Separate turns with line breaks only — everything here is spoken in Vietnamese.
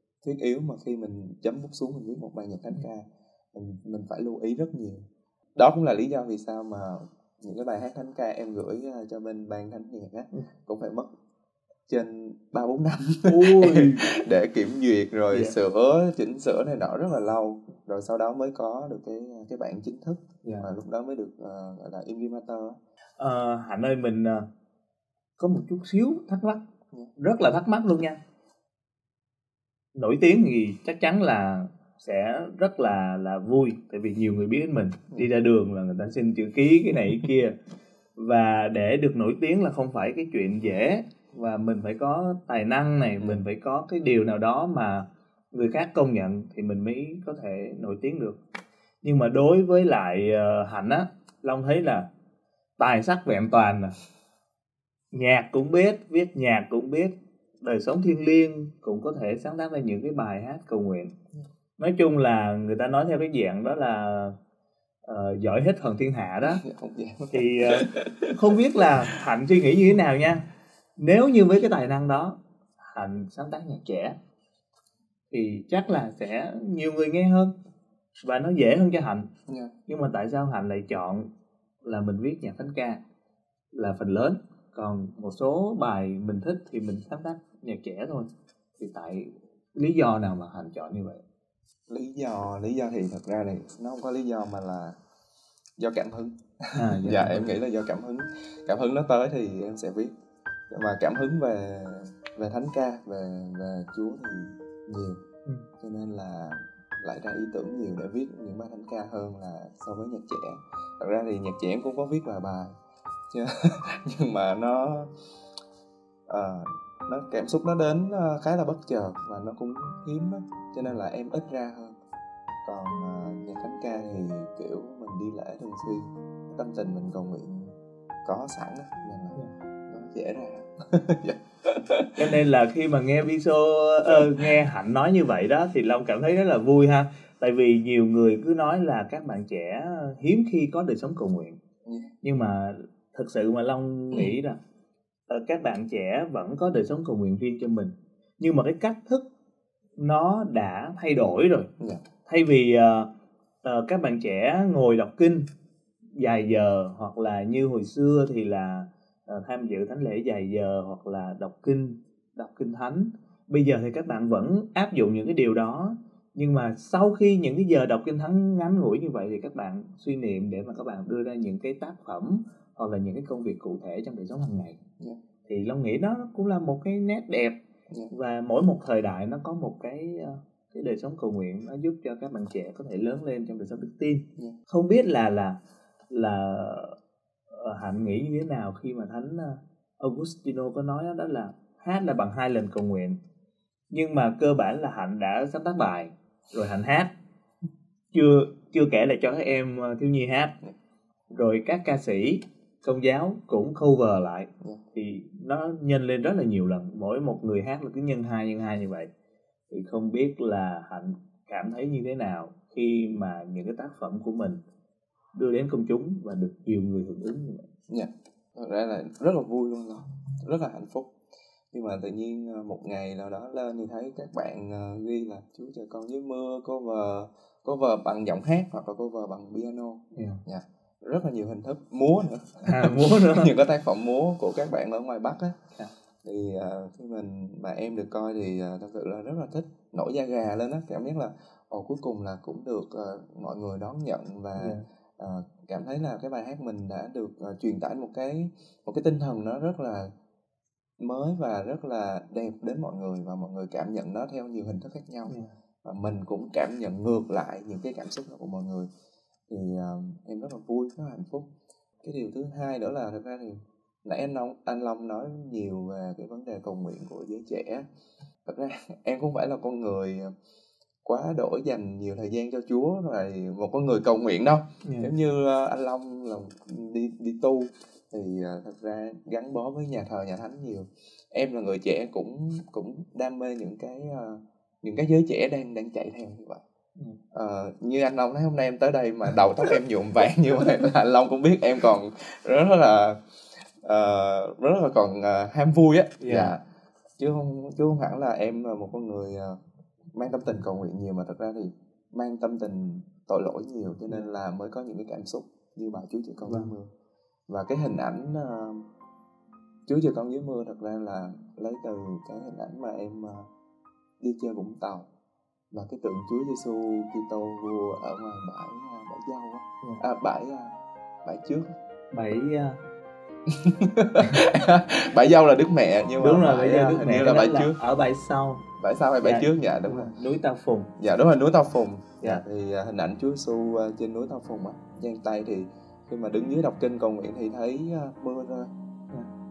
thiết yếu mà khi mình chấm bút xuống mình viết một bài nhạc thánh ca mình mình phải lưu ý rất nhiều đó cũng là lý do vì sao mà những cái bài hát thánh ca em gửi ờ, cho bên ban thánh nhạc á
Ừ.
cũng phải mất trên ba bốn năm.
Ui.
Để kiểm duyệt rồi
Yeah.
sửa chỉnh sửa này nọ rất là lâu. Rồi sau đó mới có được cái cái bản chính thức
Yeah.
và lúc đó mới được ờ, gọi là in master
Ờ, Hạnh ơi mình ờ, có một chút xíu thắc mắc.
Ừ.
rất là thắc mắc luôn nha. Nổi tiếng thì chắc chắn là sẽ rất là là vui tại vì nhiều người biết đến mình. Đi ra đường là người ta xin chữ ký cái này cái kia. Và để được nổi tiếng là không phải cái chuyện dễ và mình phải có tài năng này
Ừ.
mình phải có cái điều nào đó mà người khác công nhận thì mình mới có thể nổi tiếng được. Nhưng mà đối với lại ờ, hạnh á long thấy là tài sắc vẹn toàn nè nhạc cũng biết viết nhạc cũng biết đời sống thiêng liêng cũng có thể sáng tác ra những cái bài hát cầu nguyện. Nói chung là người ta nói theo cái dạng đó là ờ, giỏi hết thần thiên hạ đó. Thì ờ, không biết là hạnh suy nghĩ như thế nào nha nếu như với cái tài năng đó hạnh sáng tác nhạc trẻ thì chắc là sẽ nhiều người nghe hơn và nó dễ hơn cho hạnh.
Dạ.
nhưng mà tại sao hạnh lại chọn là mình viết nhạc thánh ca là phần lớn? Còn một số bài mình thích thì mình sáng tác nhạc trẻ thôi. Thì tại lý do nào mà hạnh chọn như vậy?
Lý do lý do thì thật ra này nó không có lý do mà là do cảm hứng.
À,
dạ em nghĩ là do cảm hứng. Cảm hứng nó tới thì em sẽ viết mà cảm hứng về về thánh ca về về chúa thì nhiều.
Ừ.
cho nên là lại ra ý tưởng nhiều để viết những bài thánh ca hơn là so với nhạc trẻ. Thật ra thì nhạc trẻ em cũng có viết vài bài. Chứ nhưng mà nó ờ, nó cảm xúc nó đến ờ, khá là bất chợt và nó cũng hiếm á. Cho nên là em ít ra hơn. Còn ờ, nhạc thánh ca thì kiểu mình đi lễ thường xuyên. Tâm tình mình cầu nguyện có sẵn á nên là nó dễ ra Dạ.
cho nên là khi mà nghe Viso ờ, nghe Hạnh nói như vậy đó thì Long cảm thấy rất là vui ha tại vì nhiều người cứ nói là các bạn trẻ hiếm khi có đời sống cầu nguyện
Ừ.
nhưng mà thực sự mà Long nghĩ rằng ờ, các bạn trẻ vẫn có đời sống cầu nguyện riêng cho mình nhưng mà cái cách thức nó đã thay đổi rồi
Dạ.
thay vì ờ, ờ, các bạn trẻ ngồi đọc kinh dài giờ hoặc là như hồi xưa thì là ờ, tham dự thánh lễ dài giờ hoặc là đọc kinh đọc kinh thánh bây giờ thì các bạn vẫn áp dụng những cái điều đó nhưng mà sau khi những cái giờ đọc kinh thánh ngắn ngủi như vậy thì các bạn suy niệm để mà các bạn đưa ra những cái tác phẩm hoặc là những cái công việc cụ thể trong đời sống hàng ngày
Dạ.
thì long nghĩ đó cũng là một cái nét đẹp
Dạ.
và mỗi một thời đại nó có một cái ờ, cái đời sống cầu nguyện nó giúp cho các bạn trẻ có thể lớn lên trong đời sống đức tin
Dạ.
không biết là là là Ờ, hạnh nghĩ như thế nào khi mà thánh ờ, Augustino có nói đó, là hát là bằng hai lần cầu nguyện. Nhưng mà cơ bản là hạnh đã sáng tác bài rồi hạnh hát. Chưa chưa kể là cho các em ờ, thiếu nhi hát. Rồi các ca sĩ công giáo cũng cover lại. Thì nó nhân lên rất là nhiều lần. Mỗi một người hát là cứ nhân hai nhân hai như vậy. Thì không biết là hạnh cảm thấy như thế nào khi mà những cái tác phẩm của mình đưa đến công chúng và được nhiều người hưởng ứng như vậy
Dạ. Thật ra là rất là vui luôn đó. Rất là hạnh phúc. Nhưng mà tự nhiên ờ, một ngày nào đó lên thì thấy các bạn ờ, ghi là Chúa chờ con dưới mưa, cover cover bằng giọng hát hoặc là cover bằng piano.
yeah.
Rất là nhiều hình thức múa nữa.
à, múa nữa
những cái tác phẩm múa của các bạn ở ngoài Bắc á.
Dạ.
Thì ờ, khi mình mà em được coi thì ờ, thật sự là rất là thích nổi da gà lên á, cảm giác là ồ cuối cùng là cũng được ờ, mọi người đón nhận và
Yeah.
Ờ, cảm thấy là cái bài hát mình đã được ờ, truyền tải một cái một cái tinh thần nó rất là mới và rất là đẹp đến mọi người và mọi người cảm nhận nó theo nhiều hình thức khác nhau.
Yeah.
và mình cũng cảm nhận ngược lại những cái cảm xúc đó của mọi người. Thì ờ, em rất là vui rất là hạnh phúc. Cái điều thứ hai nữa là thực ra thì nãy anh Long anh Long nói nhiều về cái vấn đề cầu nguyện của giới trẻ. Thật ra em cũng phải là con người quá đỗi dành nhiều thời gian cho Chúa rồi một con người cầu nguyện đâu.
Yeah.
giống như ờ, anh Long là đi đi tu thì ờ, thật ra gắn bó với nhà thờ nhà thánh nhiều. Em là người trẻ cũng cũng đam mê những cái ờ, những cái giới trẻ đang đang chạy theo như vậy. Ờ, như anh Long nói hôm nay em tới đây mà đầu tóc em nhuộm vàng như vậy là anh Long cũng biết em còn rất là uh, rất là còn uh, ham vui á.
Dạ.
dạ. Chứ không chứ không hẳn là em là một con người uh, mang tâm tình cầu nguyện nhiều mà thật ra thì mang tâm tình tội lỗi nhiều cho nên là mới có những cái cảm xúc như bài Chúa Trời Con dưới
Vâng.
mưa. Và cái hình ảnh uh, Chúa Trời Con dưới mưa thật ra là lấy từ cái hình ảnh mà em uh, đi chơi Vũng Tàu. Và cái tượng Chúa Giêsu Kitô vua ở ngoài bãi uh, bãi dâu á.
Dạ.
à, bãi uh, bãi trước.
Bảy à,
bãi dâu là Đức Mẹ nhưng mà
đúng rồi
bãi, uh,
đức mẹ
là bãi
là
trước.
ở bãi sau
bãi sau hay bãi
Dạ.
trước dạ đúng rồi
núi ta phùng.
Dạ đúng rồi núi Tao Phùng.
Dạ.
dạ thì à, hình ảnh Chúa Giêsu à, trên núi Tao Phùng á giang tay thì khi mà đứng dưới đọc kinh cầu nguyện thì thấy à, mưa rơi.
Dạ.